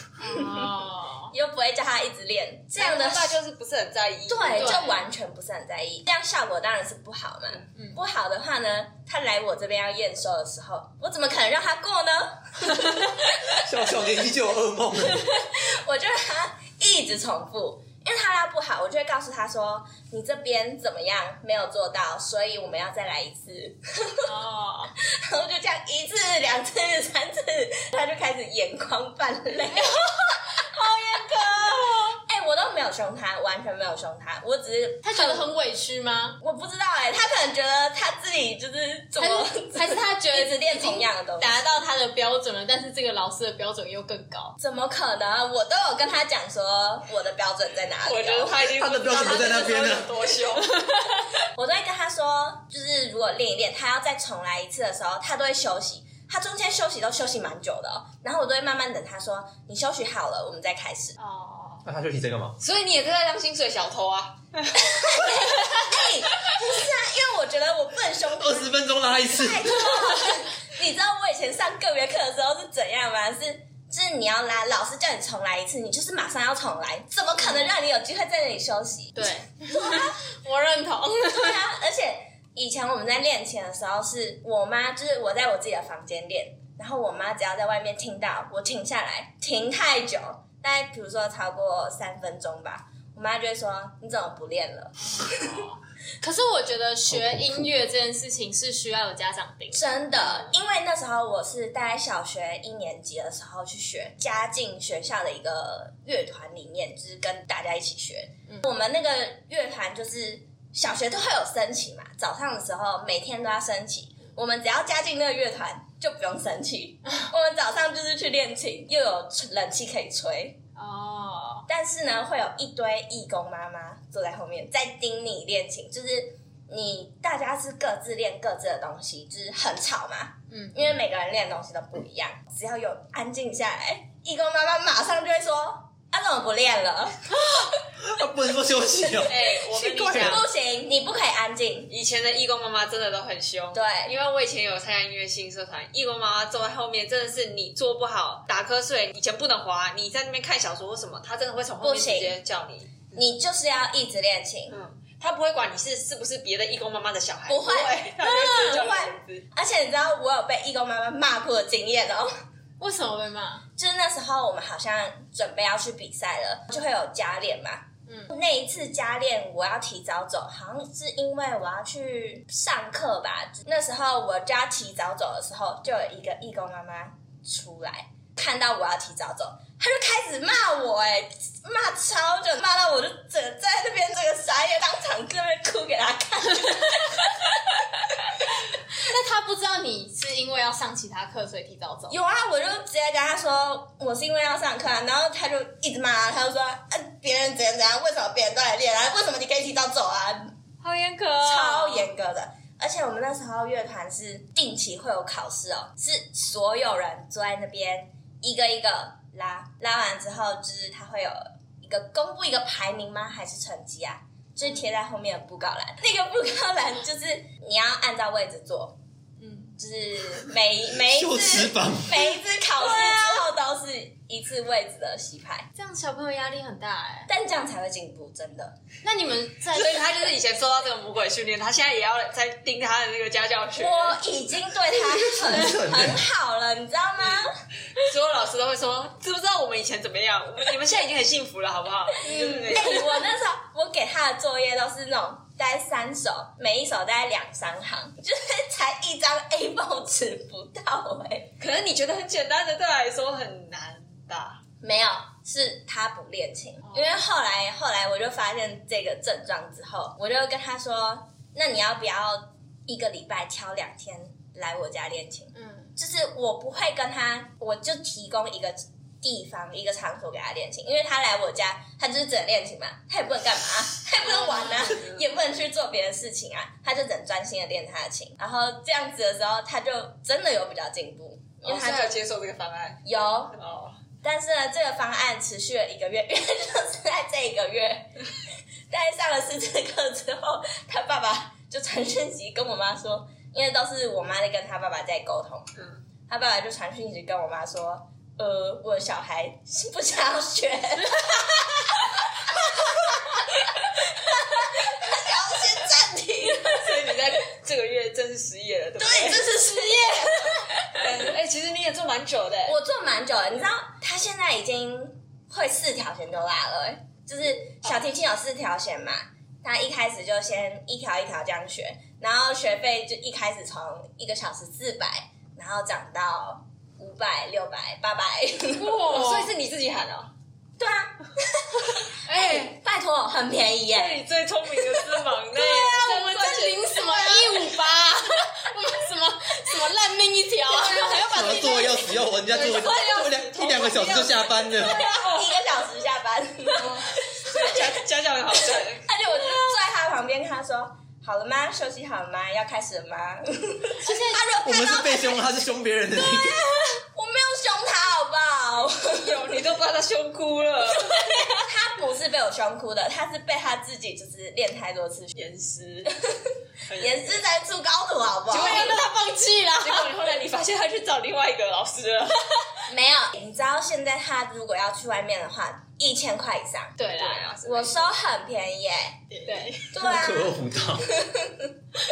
哦，又不会叫他一直练，这样的话就是不是很在意。对，对就完全不是很在意，这样效果当然是不好嘛。嗯不好的话呢，他来我这边要验收的时候，我怎么可能让他过呢？ 小小年纪就有噩梦了，我就让他一直重复，因为他拉不好，我就会告诉他说：“你这边怎么样？没有做到，所以我们要再来一次。” 哦，然后就这样一次、两次、三次，他就开始眼眶泛 泪，好严格哦！哎、我都没有凶他，完全没有凶他，我只是他觉得很委屈吗？我不知道哎、他可能觉得他自己就是怎还么是还是他觉得一直练同样的东西，达到他的标准了，但是这个老师的标准又更高。怎么可能？我都有跟他讲说我的标准在哪里、哦，我觉得他已经他的标准不在那边了有多凶？我都会跟他说，就是如果练一练，他要再重来一次的时候，他都会休息。他中间休息都休息蛮久的哦、然后我都会慢慢等他说：“你休息好了，我们再开始。”哦，那他休息在干嘛？所以你也是在当薪水小偷啊？哎啊因为我觉得我不能凶他二十分钟拉一次，你知道我以前上个别课的时候是怎样吗？是。就是你要拉，老师叫你重来一次，你就是马上要重来，怎么可能让你有机会在那里休息？ 对，我认同。对啊，而且以前我们在练琴的时候，是我妈，就是我在我自己的房间练，然后我妈只要在外面听到我停下来，停太久，大概比如说超过三分钟吧，我妈就会说你怎么不练了？可是我觉得学音乐这件事情是需要有家长盯的。真的，因为那时候我是大概小学一年级的时候去学，加进学校的一个乐团里面，就是跟大家一起学。嗯我们那个乐团就是小学都会有升旗嘛，早上的时候每天都要升旗。我们只要加进那个乐团，就不用升旗。我们早上就是去练琴，又有冷气可以吹。哦，但是呢，会有一堆义工妈妈坐在后面在盯你练琴，就是你大家是各自练各自的东西，就是很吵嘛。嗯，因为每个人练的东西都不一样，只要有安静下来，义工妈妈马上就会说：“啊，怎么不练了？他啊不能说休息哦。哎，我跟奇你怪对讲啊，不行，你不可以安静。以前的义工妈妈真的都很凶。”对，因为我以前有参加音乐性社团，义工妈妈坐在后面，真的是你做不好打瞌睡，以前不能滑，你在那边看小说或什么，她真的会从后不面直行接叫你。你就是要一直练琴，嗯，她不会管你是是不是别的义工妈妈的小孩，不会她就直接叫不会你名字。而且你知道我有被义工妈妈骂过的经验哦。为什么被骂？就是那时候我们好像准备要去比赛了，就会有加练嘛。嗯那一次加练我要提早走，好像是因为我要去上课吧。那时候我就要提早走的时候，就有一个义工妈妈出来，看到我要提早走，她就开始骂我、哎，骂超久，骂到我就整在那边这个傻眼，当场这边哭给她看。那他不知道你是因为要上其他课所以提早走。有啊，我就直接跟他说我是因为要上课、啊，然后他就一直骂，他就说，啊，别人怎样怎样，为什么别人都来练啊？为什么你可以提早走啊？好严格、超。严格的。而且我们那时候乐团是定期会有考试哦，是所有人坐在那边一个一个拉，拉完之后就是他会有一个公布一个排名吗？还是成绩啊？就是贴在后面的布告栏， 那个布告栏就是你要按照位置坐，嗯，就是每每一 羞次耻榜，每一次考试之后都是一次位置的洗牌，这样小朋友压力很大哎、但这样才会进步，真的。那你们在所以她就是以前受到这个魔鬼训练，她现在也要在盯她的那个家教学。我已经对他很很好了，你知道吗？所有老师都会说，知不知道我们以前怎么样？我们你们现在已经很幸福了，好不好？嗯哎、我那时候我给他的作业都是那种大概三首，每一首大概两三行，就是才一张 A4 纸不到哎、可能你觉得很简单的，对他来说很难吧？没有，是他不练琴，因为后来后来我就发现这个症状之后，我就跟他说，那你要不要一个礼拜挑两天来我家练琴？嗯就是我不会跟他，我就提供一个地方、一个场所给他练琴，因为他来我家，他就是只能练琴嘛，他也不能干嘛，他也不能玩啊，也不能去做别的事情啊，他就只能专心的练他的琴。然后这样子的时候，他就真的有比较进步，因为因为他他就就接受这个方案有。哦。但是呢，这个方案持续了一个月，因为就是在这一个月， 大概上了四次课之后，他爸爸就传讯息跟我妈说，因为都是我妈在跟他爸爸在沟通，嗯他爸爸就传讯息跟我妈说，呃，我的小孩是不想学， 他想要先暂停。所以你在这个月正式失业了，对不对，这对？是失业。对，哎，其实你也做蛮久的，我做蛮久了，你知道他现在已经会四条弦都拉了、欸，就是小提琴有四条弦嘛，他一开始就先一条一条这样学，然后学费就一开始从一个小时四百，然后涨到五百、六百、八百。哇，哦所以是你自己喊哦。对啊，哎，拜托，很便宜耶、对你最聪明的是忙内，对啊那我们这领什么一五八？我们什么 什么烂命一条？啊 还要把什么自己做要死要活，人家做对做两一两个小时就下班了，一个小时下班。家家教很好 赚，而且我就坐在他旁边，跟他说：“好了吗？休息好了吗？要开始了吗？” 而且他如果我们看是到被凶，他是凶别人的那个。我没有凶他，好不好？有你都把他凶哭了， 他不是被我凶哭的，他是被他自己就是练太多次，严师，也是在筑高徒，好不我好？要让他放弃啦。啊结果你后来你发现他去找另外一个老师了，没有，你知道现在他如果要去外面的话，一千块以上，对啦，我收很便宜耶。对，对不啊，可恶到，